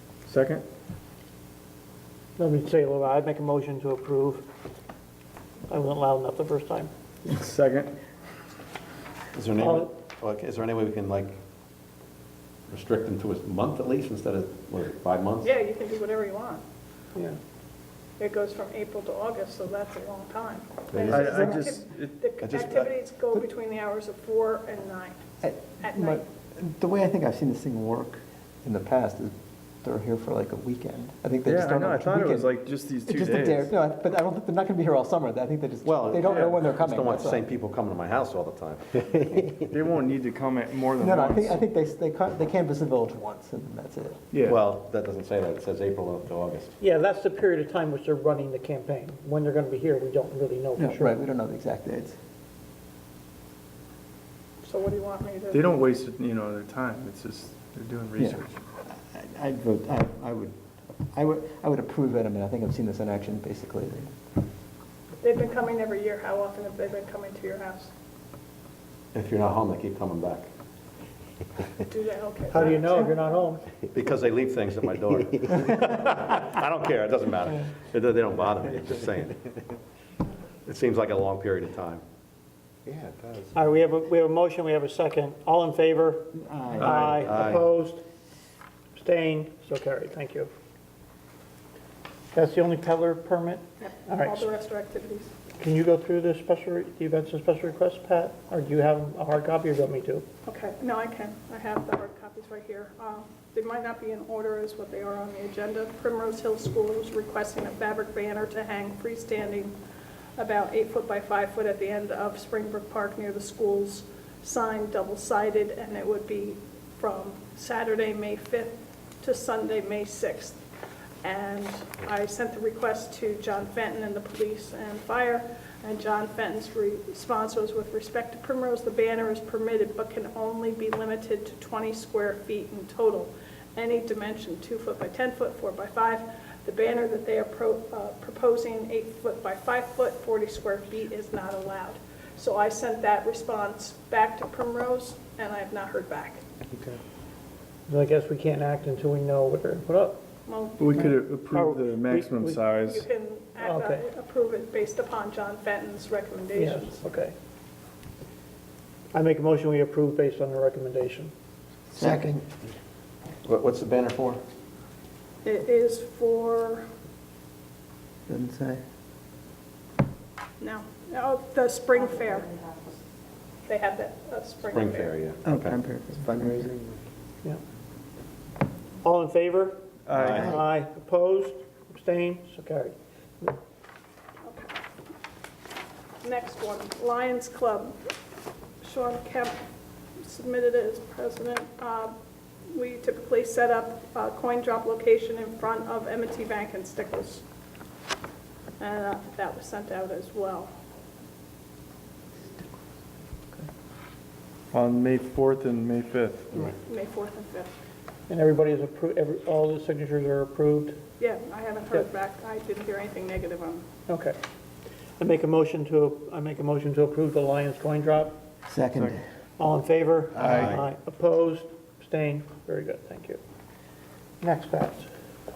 Second? Let me say, Laura, I'd make a motion to approve. I wasn't loud enough the first time. Second? Is there any, Uh, okay, is there any way we can like restrict them to a month at least instead of, what, five months? Yeah, you can do whatever you want. Yeah. It goes from April to August, so that's a long time. It is. I, I just, it- The I just- activities go between the hours of four and nine. I- At my- night. The way I think I've seen this thing work in the past is they're here for like a weekend. I think they yeah, just I don't know, know I which thought it was weekend. like just these It's two just that they're- days. No, I- but I don't, think they're not going to be here all summer. I think they just, Well, they don't know yeah, when they're Just coming. don't want the that's all. same people coming to my house all the time. They won't need to come at more than No, no, I think, I once. think they, they ca- they canvass the village once and that's it. Yeah, Well, that doesn't say that, it says April to August. Yeah, that's the period of time which they're running the campaign. When they're going to be here, we don't really know for sure. Right, we don't know the exact dates. So what do you want me to? they don't waste, you know, their time, it's just, they're doing research. I- I'd vote, I, I would, I would, I would approve it. I mean, I think I've seen this in action basically. They've been coming every year. How often have they been coming to your house? If you're not home, they keep coming back. Do they, okay. How do you know if you're not home? Because they leave things at my door. I don't care, it doesn't matter. It do- They don't bother me, I'm just saying. It seems like a long period of time. Yeah, it does. All right, we have, a we have a motion, we have a second. All in favor? Aye. Aye. Opposed? Abstained? So carried, thank you. That's the only peddler permit? All All right, the rest are activities. can you go through the special, re- the events and special requests, Pat? Or do you have a hard copy or do you want me to? Okay, no, I can. I have the hard copies right here. Um, They might not be in order as what they are on the agenda. Primrose Hill School is requesting a fabric banner to hang freestanding about eight foot by five foot at the end of Springbrook Park near the school's sign, double-sided, and it would be from Saturday, May 5th to Sunday, May 6th. And I sent the request to John Fenton and the police and fire, and John Fenton's response was, with respect to Primrose, the banner is permitted but can only be limited to 20 square feet in total. Any dimension, 2 foot by 10 foot, 4 by 5. The banner that they are pro- uh, proposing, 8 foot by 5 foot, 40 square feet, is not allowed. So I sent that response back to Primrose, and I have not heard back. Well, I guess we can't act until we know what they're, what up? Well, But we could approve Oh, we- the maximum we- You size. can act on Okay. it, approve it based upon John Fenton's Yes, recommendations. okay. I make a motion, we approve based on the recommendation. Second. What- What's the banner for? It is for, Doesn't say. no, oh, the spring fair. They have that, uh, spring fair. Spring Fair, yeah. Oh, I'm paraphrasing. Fundraising. Yeah. All in favor? Aye. Aye. Opposed? Abstained? So carried. Next one, Lions Club. Sean Kemp submitted it as president. Uh, We typically set up a coin drop location in front of m and t Bank and Stickles. And uh, that was sent out as well. On May 4th and May 5th. May 4th and 5th. And everybody is approved, every, all the signatures are approved? Yeah, I haven't heard back, I didn't hear anything negative on it. Okay. I make a motion to, I make a motion to approve the Lions coin drop. Second. All in favor? Aye. Opposed? Abstained? Very good, thank you. Next, Pat.